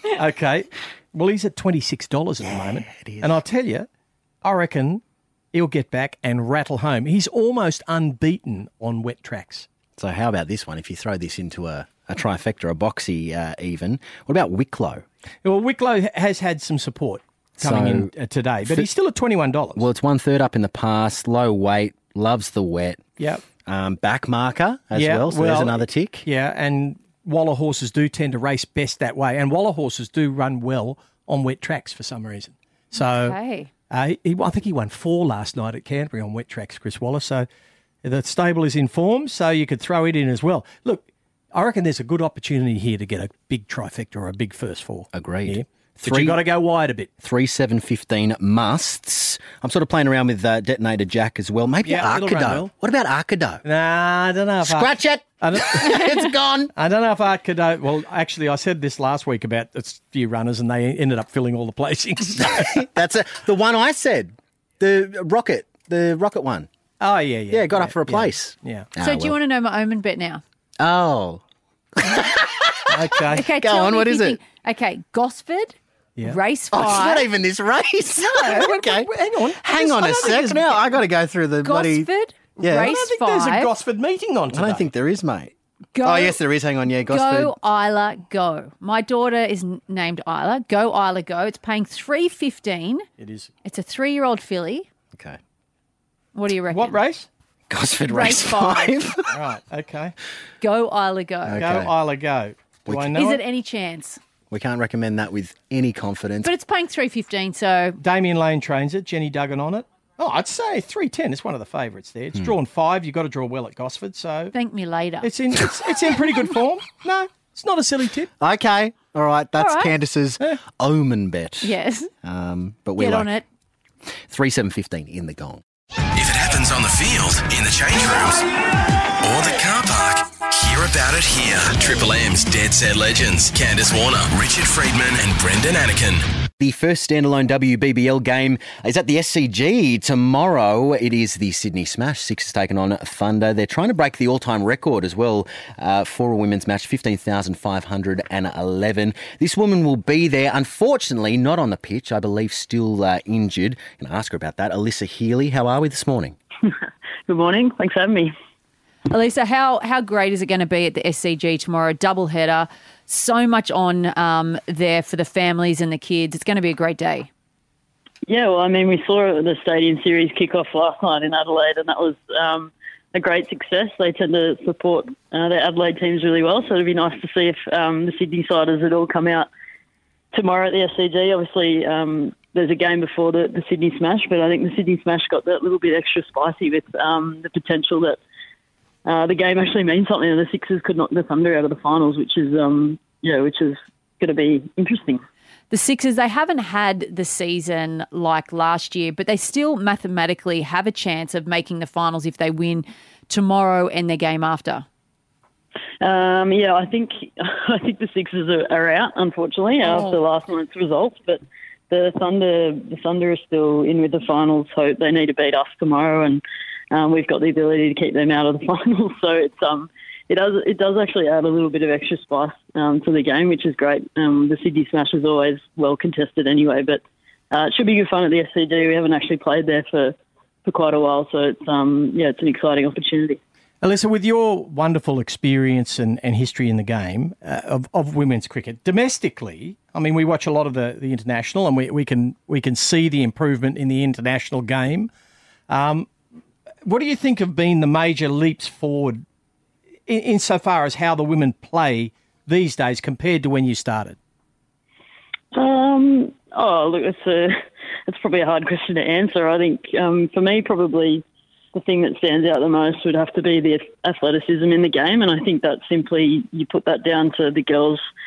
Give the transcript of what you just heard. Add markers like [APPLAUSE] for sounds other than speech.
[LAUGHS] Okay. Well, he's at twenty six dollars at the moment, and I'll tell you, I reckon he'll get back and rattle home. He's almost unbeaten on wet tracks. So, how about this one? If you throw this into a, a trifecta, a boxy, uh, even, what about Wicklow? Well, Wicklow has had some support coming So- in uh, today, but he's still at twenty one dollars. Well, it's one third up in the pass, low weight, loves the wet. Yeah. Um, back marker as Yeah, well. So, there's well, another tick. Yeah, and Waller horses do tend to race best that way, and Waller horses do run well on wet tracks for some reason. So Okay. uh, he, I think he won four last night at Canterbury on wet tracks, Chris Wallace. So the stable is in form, so you could throw it in as well. Look, I reckon there's a good opportunity here to get a big trifecta or a big first four. Agreed. Yeah. But you got to go wide a bit. Three seven fifteen musts. I'm sort of playing around with uh, detonator jack as well. Maybe Yeah, it'll Arcado. run well. What about Arcado? Nah, I don't know. If Scratch I, it. I don't, it's gone. I don't know if Art could. uh, Well, actually, I said this last week about a few runners, and they ended up filling all the placings. [LAUGHS] That's a, the one I said. The rocket. The rocket one. Oh yeah, yeah. Yeah, got up for a place. [LAUGHS] Yeah. so do you want to know my omen bet now? to? Oh. okay. Okay, Go tell on. me What if is you it? think- Okay, Gosford, Yeah. race Oh, five. it's not even this race. No, [LAUGHS] okay. Hang on. Hang on a sec. Now I got to go through the bloody. Gosford, Yeah. I race I don't think five. there's a Gosford meeting on I today. don't think there is, mate. Go- oh yes, there is. Hang on. Yeah, Gosford. Go Isla Go. My daughter is n- named Isla. Go Isla Go. It's paying three fifteen. it is. It's a three year old filly. Okay. What do you reckon? What race? Gosford race, Race five. five. [LAUGHS] Right. Okay. Go Isla Go. Go Isla go. Do I know Is it? it any chance? we can't recommend that with any confidence. But it's paying three fifteen, so Damien Lane trains it. Jenny Duggan on it. Oh, I'd say three ten. It's one of the favourites there. It's drawn five. You've got to draw well at Gosford, so thank me later. it's in it's, it's in pretty good form. No, it's not a silly tip. Okay. All right. That's All right. Candace's omen bet. yes. Um, but we Get like on it. three seven fifteen in the gong. If it happens on the field, in the change rooms, or the car park, hear about it here. Triple M's Dead Set Legends, Candace Warner, Richard Friedman, and Brendan Anakin. The first standalone WBBL game is at the SCG tomorrow. It is the Sydney Smash. Six is taken on Thunder. They're trying to break the all-time record as well uh, for a women's match, fifteen thousand five hundred and eleven. This woman will be there, unfortunately, not on the pitch. I believe still uh, injured. Going to ask her about that. Alyssa Healy, how are we this morning? Good morning. Thanks for having me. Elisa, how how great is it going to be at the SCG tomorrow? Double header, so much on um, there for the families and the kids. It's going to be a great day. Yeah, well, I mean, we saw the Stadium Series kick off last night in Adelaide, and that was um, a great success. They tend to support uh, their Adelaide teams really well, so it'd be nice to see if um, the Sydney siders would all come out tomorrow at the SCG. Obviously, um, there's a game before the, the Sydney Smash, but I think the Sydney Smash got that little bit extra spicy with um, the potential that uh, the game actually means something, and the Sixers could knock the Thunder out of the finals, which is um, yeah, which is going to be interesting. The Sixers, they haven't had the season like last year, but they still mathematically have a chance of making the finals if they win tomorrow and their game after. Um, yeah, I think [LAUGHS] I think the Sixers are, are out, unfortunately, after last night's results. But the Thunder, the Thunder are still in with the finals hope. They need to beat us tomorrow, and um, we've got the ability to keep them out of the [LAUGHS] finals. So it's um, it does it does actually add a little bit of extra spice um, to the game, which is great. Um, the Sydney Smash is always well contested anyway, but uh, it should be good fun at the SCG. We haven't actually played there for for quite a while, so it's um, yeah, it's an exciting opportunity. Alyssa, with your wonderful experience and, and history in the game uh, of, of women's cricket domestically, I mean, we watch a lot of the, the international, and we, we can we can see the improvement in the international game. Um, what do you think have been the major leaps forward in, insofar as how the women play these days compared to when you started? Um, oh, look, it's a, [LAUGHS] it's probably a hard question to answer. I think um, for me, probably the thing that stands out the most would have to be the athleticism in the game, and I think that simply you put that down to the girls